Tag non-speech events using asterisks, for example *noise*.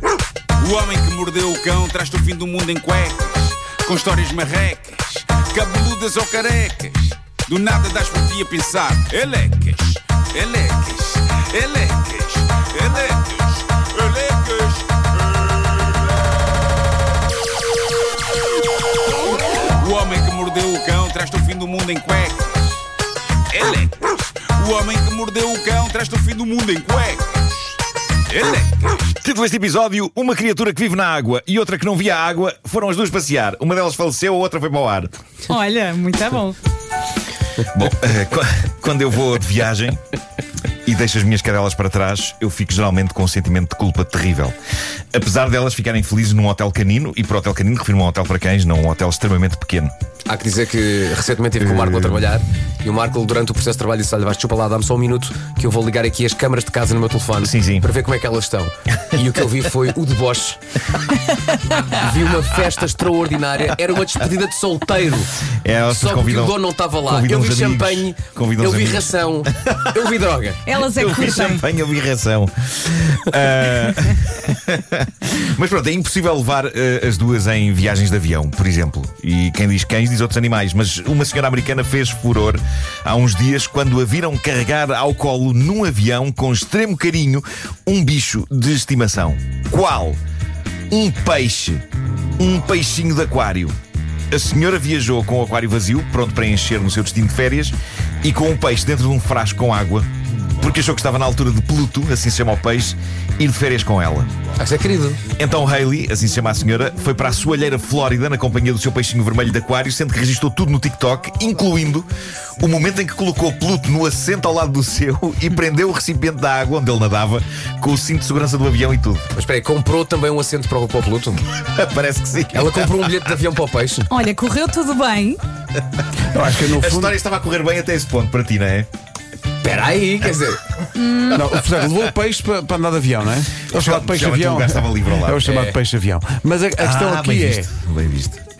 O homem que mordeu o cão traz-te o fim do mundo em cuecas, com histórias marrecas, cabeludas ou carecas. Do nada das por ti a pensar. Elecas, elecas, elecas, elecas, elecas. O homem que mordeu o cão traz-te o fim do mundo em cuecas. Elecas. O homem que mordeu o cão traz-te o fim do mundo em cuecas. Elecas. Título deste episódio: Uma criatura que vive na água e outra que não via água foram as duas passear. Uma delas faleceu, a outra foi para o ar. Olha, muito é bom. Bom, eh, *laughs* qu- quando eu vou de viagem e deixo as minhas cadelas para trás, eu fico geralmente com um sentimento de culpa terrível. Apesar delas ficarem felizes num hotel canino, e por hotel canino refiro-me a um hotel para cães, não um hotel extremamente pequeno. Há que dizer que recentemente tive com o Eh. Marco a trabalhar e o Marco, durante o processo de trabalho, disse: Olha, vais chupa lá, dá-me só um minuto que eu vou ligar aqui as câmaras de casa no meu telefone Sim, sim. para ver como é que elas estão. E o que eu vi foi o deboche. vi uma festa extraordinária, era uma despedida de solteiro. É, elas só que convidam- o dono não estava lá. convidam Eu vi os amigos, champanhe, convidam eu os vi amigos. ração, eu vi droga. Elas é eu que vi curtem. champanhe, eu vi ração. Ah, Mas pronto, é impossível levar eh, as duas em viagens de avião, por exemplo. E quem diz cães diz outros animais. Mas uma senhora americana fez furor há uns dias quando a viram carregar ao colo num avião com extremo carinho um bicho de estimação. Qual? Um peixe. Um peixinho de aquário. A senhora viajou com o aquário vazio, pronto para encher no seu destino de férias, e com um peixe dentro de um frasco com água, porque achou que estava na altura de Pluto, assim se chama o peixe, ir de férias com ela. Ah, isso é querido. Então Hayley, assim se chama a senhora, foi para a soalheira Flórida na companhia do seu peixinho vermelho de aquário, sendo que registrou tudo no TikTok, incluindo o momento em que colocou Pluto no assento ao lado do seu e prendeu o recipiente da água onde ele nadava com o cinto de segurança do avião e tudo. *laughs* Mas espera aí, comprou também um assento para o, para o Pluto? Parece que sim. Ela comprou um bilhete de avião para o peixe? Olha, correu tudo bem. Eu acho que no A fundo. história estava a correr bem até esse ponto para ti, não é? Espera aí, quer dizer. Não, portanto, levou o peixe para, para andar de avião, não é? É o chamado Geralmente Hum. o peixe-avião. lugar estava livre ao lado. É o chamado É. peixe-avião. Mas a, a questão ah, aqui bem é: visto, bem visto.